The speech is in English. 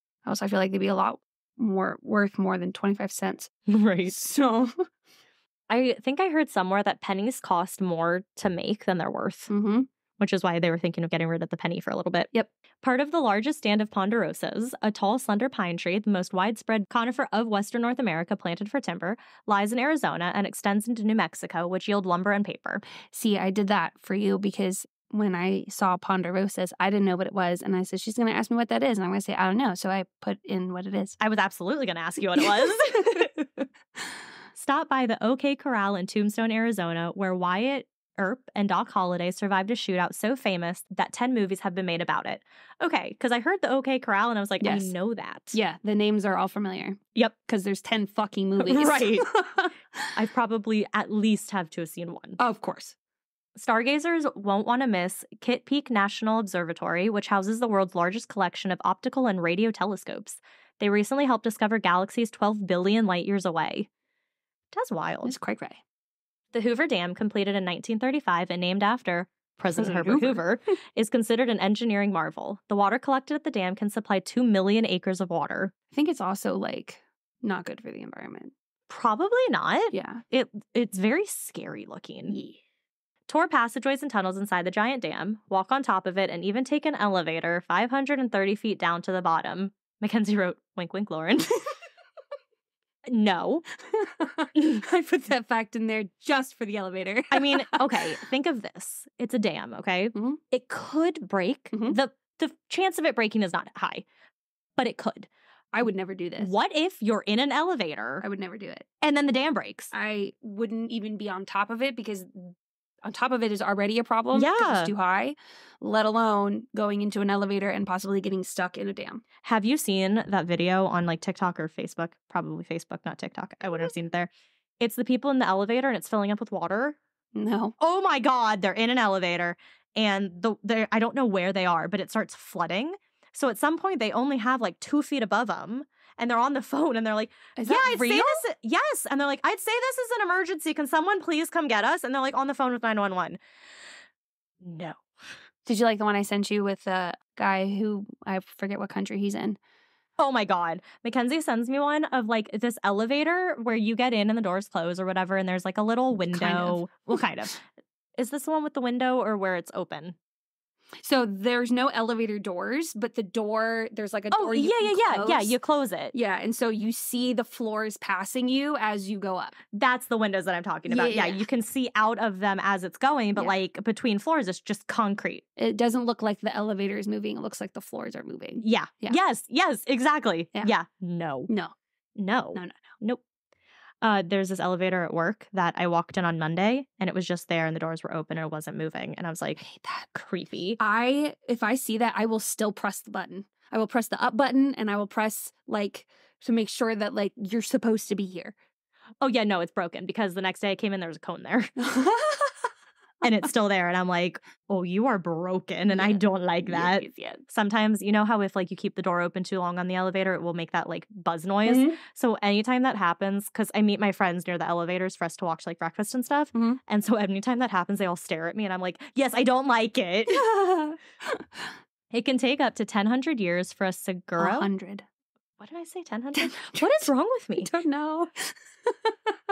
Also, I feel like they'd be a lot more worth more than 25 cents. Right. So, I think I heard somewhere that pennies cost more to make than they're worth, hmm which is why they were thinking of getting rid of the penny for a little bit. Yep. Part of the largest stand of ponderosas, a tall, slender pine tree, the most widespread conifer of Western North America planted for timber, lies in Arizona and extends into New Mexico, which yield lumber and paper. see, I did that for you because when I saw ponderosas, I didn't know what it was. And I said, she's going to ask me what that is. And I'm going to say, I don't know. So I put in what it is. I was absolutely going to ask you what it was. Stop by the OK Corral in Tombstone, Arizona, where Wyatt Earp and Doc Holliday survived a shootout so famous that 10 movies have been made about it. Okay, because I heard the OK Corral and I was like, Yes. I know that. yeah, the names are all familiar. Yep. Because there's 10 fucking movies. Right. I probably at least have to have seen one. of course. Stargazers won't want to miss Kitt Peak National Observatory, which houses the world's largest collection of optical and radio telescopes. They recently helped discover galaxies 12 billion light years away. That's wild. It's cray cray. The Hoover Dam, completed in 1935 and named after President, President Herbert Hoover. Hoover, is considered an engineering marvel. The water collected at the dam can supply 2 million acres of water. I think it's also like not good for the environment. Probably not. Yeah. It it's very scary looking. Tour passageways and tunnels inside the giant dam, walk on top of it, and even take an elevator 530 feet down to the bottom. Mackenzie wrote, wink, wink, Lauren. no. I put that fact in there just for the elevator. I mean, okay, think of this. It's a dam, okay? Mhm. It could break. Mhm. The the chance of it breaking is not high, but it could. I would never do this. What if you're in an elevator I would never do it. and then the dam breaks? I wouldn't even be on top of it because on top of it is already a problem. Yeah. It's too high, let alone going into an elevator and possibly getting stuck in a dam. Have you seen that video on like TikTok or Facebook? Probably Facebook, not TikTok. I wouldn't have mm. seen it there. It's the people in the elevator and it's filling up with water. No. Oh my God, they're in an elevator and the I don't know where they are, but it starts flooding. So at some point they only have like two feet above them, and they're on the phone and they're like, Is "Yeah, I'd real? say this. Yes," and they're like, "I'd say this is an emergency. Can someone please come get us?" And they're like on the phone with nine one one. No. Did you like the one I sent you with the guy who I forget what country he's in? Oh my God. Mackenzie sends me one of like this elevator where you get in and the doors close or whatever, and there's like a little window. Kind of. Well, kind of. Is this the one with the window or where it's open? So there's no elevator doors, but the door there's like a Oh, door. yeah, yeah, yeah. Yeah, you close it. Yeah, and so you see the floors passing you as you go up. That's the windows that I'm talking about. Yeah, Yeah. you can see out of them as it's going, but Yeah. like between floors, it's just concrete. It doesn't look like the elevator is moving. It looks like the floors are moving. Yeah. Yeah. Yes. Yes. Exactly. Yeah. Yeah. No. No. No. No, no, no. Nope. Uh, there's this elevator at work that I walked in on Monday and it was just there and the doors were open and it wasn't moving. And I was like, hate that. creepy. I if I see that, I will still press the button. I will press the up button and I will press like to make sure that like you're supposed to be here. Oh, yeah, no, it's broken because the next day I came in, there was a cone there and it's still there. And I'm like, oh, you are broken. And I don't like that. Yes, yes. Sometimes, you know how if like you keep the door open too long on the elevator, it will make that like buzz noise. Mhm. So anytime that happens, because I meet my friends near the elevators for us to watch like breakfast and stuff. Mhm. And so anytime that happens, they all stare at me and I'm like, yes, I don't like it. It can take up to 1,000 years for a Saguaro. hundred. What did I say? 1,000? what is wrong with me? I don't know.